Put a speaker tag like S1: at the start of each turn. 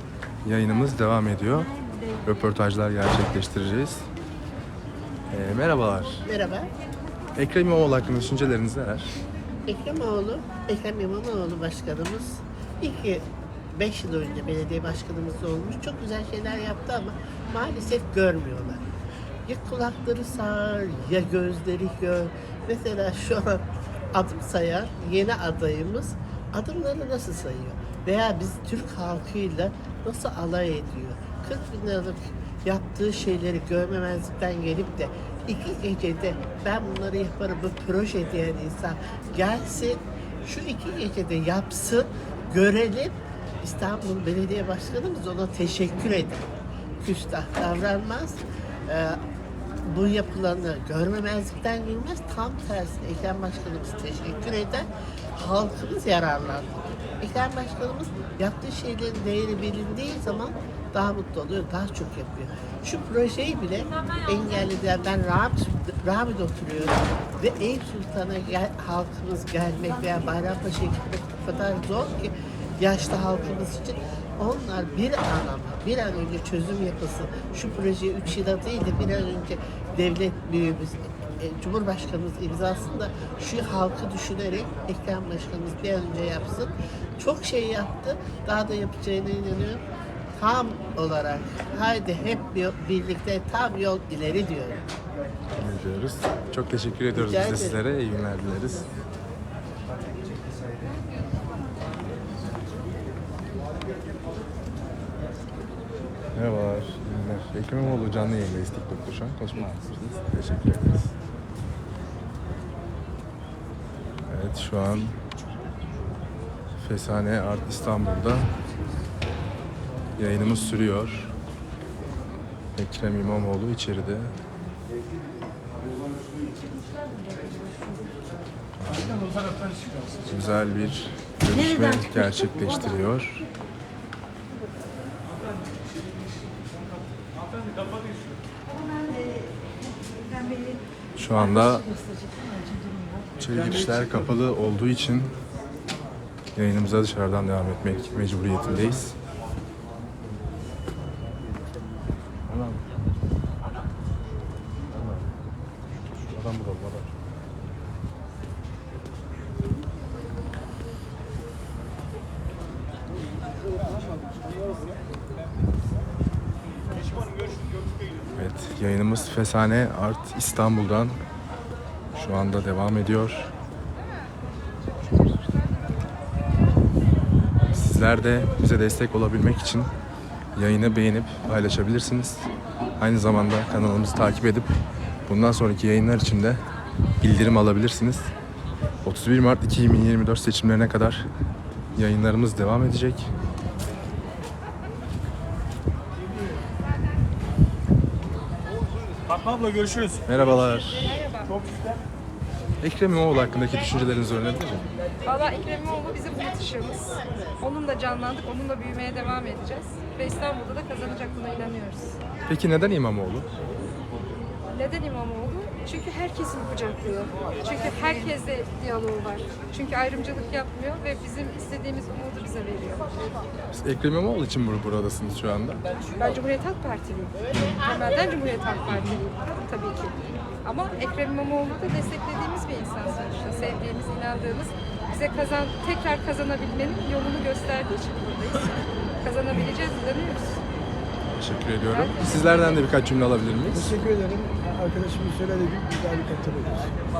S1: yayınımız devam ediyor. Röportajlar gerçekleştireceğiz. E, merhabalar.
S2: Merhaba.
S1: Ekrem İmamoğlu hakkında düşünceleriniz neler?
S2: Ekremoğlu, Ekrem İmamoğlu başkanımız ilk ki 5 yıl önce belediye başkanımız olmuş. Çok güzel şeyler yaptı ama maalesef görmüyorlar. Ya kulakları sağır ya gözleri gör. Mesela şu an adım sayan yeni adayımız adımları nasıl sayıyor? Veya biz Türk halkıyla nasıl alay ediyor? 40 bin liralık yaptığı şeyleri görmemezlikten gelip de iki gecede ben bunları yaparım bu proje diyen insan gelsin şu iki gecede yapsın görelim İstanbul Belediye Başkanımız ona teşekkür eder. Küstah davranmaz. Ee, bu yapılanı görmemezlikten gelmez. Tam tersi Ekrem Başkanımız teşekkür eder. Halkımız yararlanır. Ekrem Başkanımız yaptığı şeylerin değeri bilindiği zaman daha mutlu oluyor, daha çok yapıyor. Şu projeyi bile engelliler, ben Rahmet, Rahmet oturuyorum ve Eyüp Sultan'a gel, halkımız gelmek veya Bayrampaşa'ya gitmek o kadar zor ki yaşlı halkımız için onlar bir an ama bir an önce çözüm yapılsın. Şu projeyi 3 yıla değil de bir an önce devlet büyüğümüz Cumhurbaşkanımız imzasın da şu halkı düşünerek Ekrem Başkanımız bir an önce yapsın. Çok şey yaptı. Daha da yapacağına inanıyorum. Tam olarak haydi hep bir- birlikte tam yol ileri diyorum.
S1: Ne diyoruz? Çok teşekkür ediyoruz
S2: Rica
S1: biz de
S2: ederim.
S1: sizlere. İyi günler dileriz. Merhabalar. Ekrem İmamoğlu canlı yayındayız TikTok'ta şu an. İstiyorsunuz. Teşekkür ederiz. Evet şu an Fesane Art İstanbul'da yayınımız sürüyor. Ekrem İmamoğlu içeride. Güzel bir görüşme gerçekleştiriyor. Şu anda içeri girişler kapalı olduğu için yayınımıza dışarıdan devam etmek mecburiyetindeyiz. Evet, yayınımız Fesane Art İstanbul'dan şu anda devam ediyor. Sizler de bize destek olabilmek için yayını beğenip paylaşabilirsiniz. Aynı zamanda kanalımızı takip edip bundan sonraki yayınlar için de bildirim alabilirsiniz. 31 Mart 2024 seçimlerine kadar yayınlarımız devam edecek.
S3: Abla görüşürüz.
S1: Merhabalar. Ekrem İmamoğlu hakkındaki düşüncelerinizi öğrenebilir miyim?
S4: Valla Ekrem İmamoğlu bizim umut ışığımız. Onunla canlandık, onunla büyümeye devam edeceğiz. Ve İstanbul'da da kazanacak buna inanıyoruz.
S1: Peki neden İmamoğlu?
S4: Neden İmamoğlu? Çünkü herkesin kucaklıyor. Çünkü herkesle diyaloğu var. Çünkü ayrımcılık yapmıyor ve bizim istediğimiz umudu bize veriyor.
S1: Siz Ekrem İmamoğlu için bur buradasınız şu anda.
S4: Ben Cumhuriyet Halk Partiliyim. Temelden Cumhuriyet Halk Partiliyim tabii ki. Ama Ekrem İmamoğlu da desteklediğimiz bir insan sonuçta. Sevdiğimiz, inandığımız, bize kazan, tekrar kazanabilmenin yolunu gösterdiği için buradayız.
S1: Teşekkür ediyorum. Sizlerden de birkaç cümle alabilir miyiz?
S5: Teşekkür ederim. Arkadaşımın söylediği gibi güzel bir katılıyoruz.